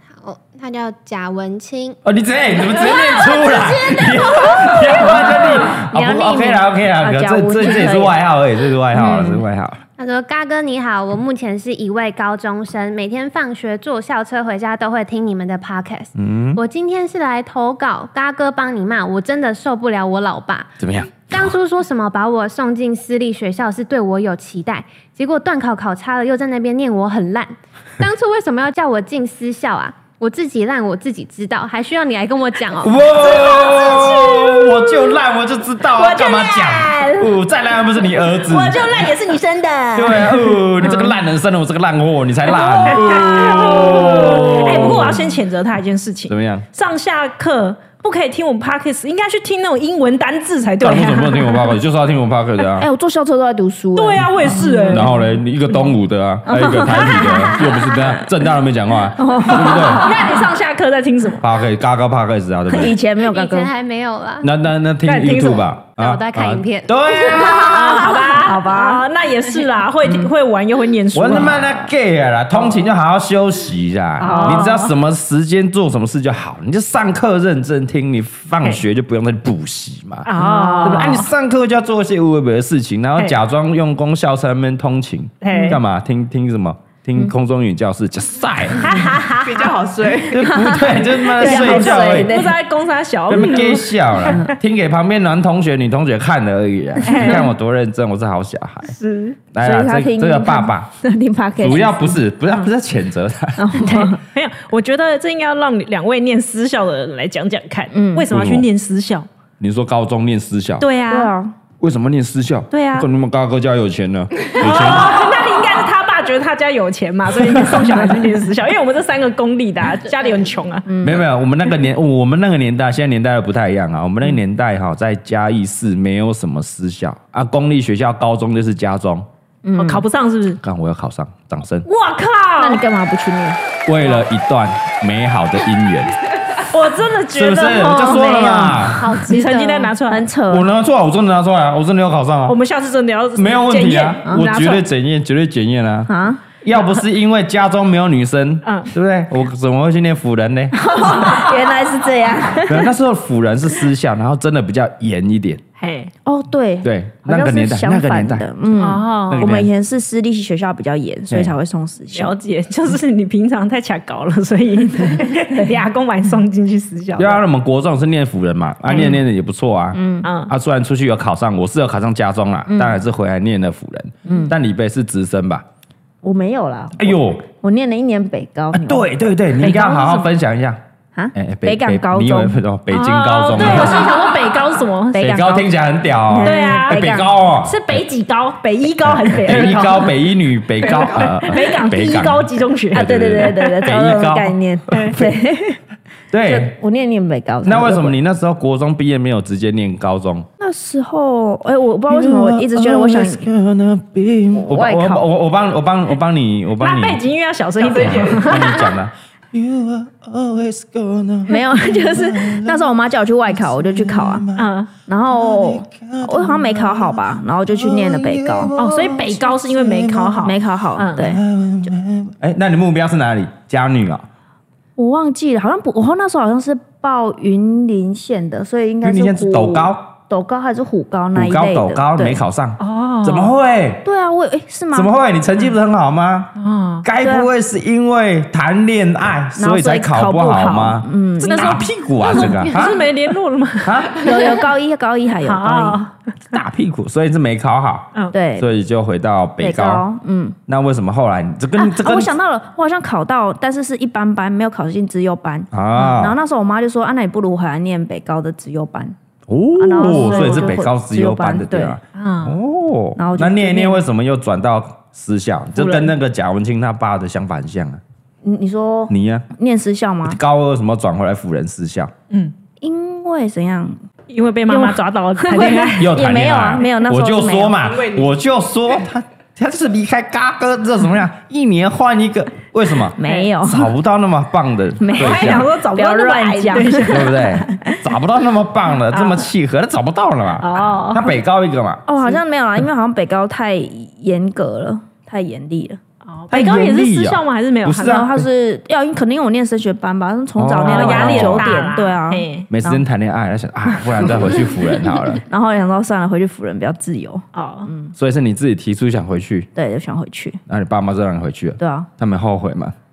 好，哦他叫贾文清，哦，你直接你怎么直接念出来？ 你要完全你你要哦不匿名 OK 啦 OK 啦，啊可讲这无这忌这也可是以嗯外号而已，这是外号，这是外号。他说：“嘎哥你好，我目前是一位高中生，每天放学坐校车回家都会听你们的 podcast。我嗯嗯今天是来投稿，嘎哥帮你骂，我真的受不了我老爸。怎么样？当初说什么把我送进私立学校是对我有期待，结果断考考差了，又在那边念我 很烂。当初为什么要叫我进私校啊？我自己烂我自己知道，还需要你来跟我讲 哦。”哇！我就烂，我就知道啊，干嘛讲？哦，再烂又不是你儿子，我就烂也是你生的，对啊，哦，你这个烂人生了，我这个烂货，你才烂。哦哎哎，不过我要先谴责他一件事情怎，么样？上下课。不可以听我们 podcast，应该去听那种英文单字才对、但啊。为什么不能听我 p a r k 就是要听我 p a r k 的啊哎、。我坐校车都在读书、哎对啊，我也是哎、然后嘞，你一个东吴的啊，还有一个台体的啊，又不是这样，正大都没讲话，对不对那你上下课在听什么？ p a r k 嘎嘎 p a r k 啊，对不对以？前没有哥以哥前，还没有啦。那那那听那你听什 YouTube 么吧，那我都在看影片啊对啊，好吧，好吧、那也是嗯啦，会会玩又会念书、我啊。他妈的 gay 啊啦！哦通勤就好好休息一下，你知道什么时间做什么事就好，你就上课认真听，你放学就不用再补习嘛。对不啊对？啊，你上课就要做一些无为不为的事情，然后嘿假装用功校车在那边通勤嘿，嗯干嘛？听听什么？听空中语教室就 晒，比较好睡。就不对，就他妈哎的对睡觉好而睡已不。知道在攻杀小他们 gay 笑了， 听给旁边男同学、女同学看的而已啊！你看我多认真，我是好小孩。是来所以他啦，这听这个爸爸哎听 p o d c a 主要不是不嗯要不是在谴责他，没有，我觉得这应该要让两位念私校的人来讲讲看，嗯为什么要去念私校？你说高中念私校，对对啊，啊，为什么念私校？对啊跟你们高哥家有钱 呢，有钱。哦，那你应该是他爸觉得他家有钱嘛，所以你送小孩去念私校，因为我们这三个公立的、啊，嗯家里很穷啊。没有没有，我们那个年， 我们那个年代，现在年代又不太一样啊。我们嗯那个年代哈，在嘉义市没有什么私校啊，公立学校高中就是家中。嗯哦考不上是不是？看我要考上，掌声！我那你靠！干嘛不去念？为了一段美好的姻缘，我真的觉是得，不是？哦我就说了嘛，好，你成绩单拿出来，很扯，我拿出来，我真的拿出来啊，我真的有考上啊我，们下次真的要 没有问题检啊，嗯验我拿出绝来对检验，绝对检验啊。啊！要不是因为家中没有女生，嗯对不对？我怎么会去念辅 仁呢？原来是这样 对那时候辅仁是私校，然后真的比较严一点。嘿哦，对对好像那个年代是相那个反年代的，嗯，那哦个。我们年以前是私立学校比较严，所以才会送私校了。解，嗯就是你平常太卡搞了，所以俩公把你送进去私校。对啊，我们国中是念辅仁嘛，啊，嗯念念的也不错啊。嗯嗯啊，虽然出去有考上，我是有考上家中啦，嗯但还是回来念了辅仁。嗯，但李贝是直升吧？我没有啦，哎呦，哦我念了一年北高。啊，对对对，你应该要好好分享一下。啊哎，，北港高你以为中，哦北京高哦中对，我心啊，想说北高是什么？北北港高高听起来很屌哦。对啊哎北北港高哦，是北几高？北一高还是北北二一高、北一女、北高呃，呃北港第一高级中学啊啊，对对对对对，北这一种高概念，对，对。我念念北高。那为什么你那时候国中毕业没有直接念高中？那时候？哎，我不知道为什么我一直觉得我想，我帮外我考我我帮我帮我帮你我帮那你背景音乐要小声一点。帮你讲的。 没有，就是那时候我妈叫我去外考，我就去考啊。嗯，然后我好像没考好吧，然后就去念了北高，哦，所以北高是因为没考好。没考好，嗯对哎，那你目标是哪里？家女啊？我忘记了，好像不，我那时候好像是报云林县的，所以应该云林县是虎斗高、斗高还是虎高那五一高类的，斗高对没。考上，哦，怎么会？对啊，我哎是吗？怎么会？你成绩不是很好吗？哦，该不会是因为谈恋爱所以才考不好吗？嗯，这打屁股啊，这个你不啊是没联络了吗？啊有有高一高一还有高好，大屁股，所以是没考好，一，对所以就回到北高。，嗯那为什么后来你这啊跟这啊跟我想到了，我好像考到，但是是一般班，没有考进资优班。然后啊那时候我妈就说：“啊，那你不如回来念北高的资优班。啊然后哦，所以所我以是就北回高资自由优班班的对啊。嗯，哦，然后我就那去念一念念为什么又转到私校？就跟那个贾文清他爸的想法很像啊。你”你说你呀、念私校吗？高二什么转回来辅仁私 校，因为怎样？ 因为被妈妈抓到谈恋爱。又谈也没恋有爱啊，没有那时我候是就没有说嘛，我就说他他是离开嘎哥这怎么样？一年换一个，为什 么？没有找不到那么棒的哦 没有哎对象我还想。说找到那么矮的对象 对不对？ 找不到那么棒的，这么契合，那找不到了嘛啊哦。那北高一个嘛，哦，好像没有啦，因为好像北高太严格了，太严厉了。哦北高也是私校吗？还是没有？不是啊然后他是要，因可能因为我念升学班吧，从早念还到没哦有压晚力上九很大点，啦。对啊。嘿没时间谈恋爱，他想啊，不然再回去辅仁好 了。然后想说算了，回去辅仁比较自由，哦，所以是你自己提出想回去，对，就想回去。那你爸妈就让你回去了，对啊，他们后悔吗？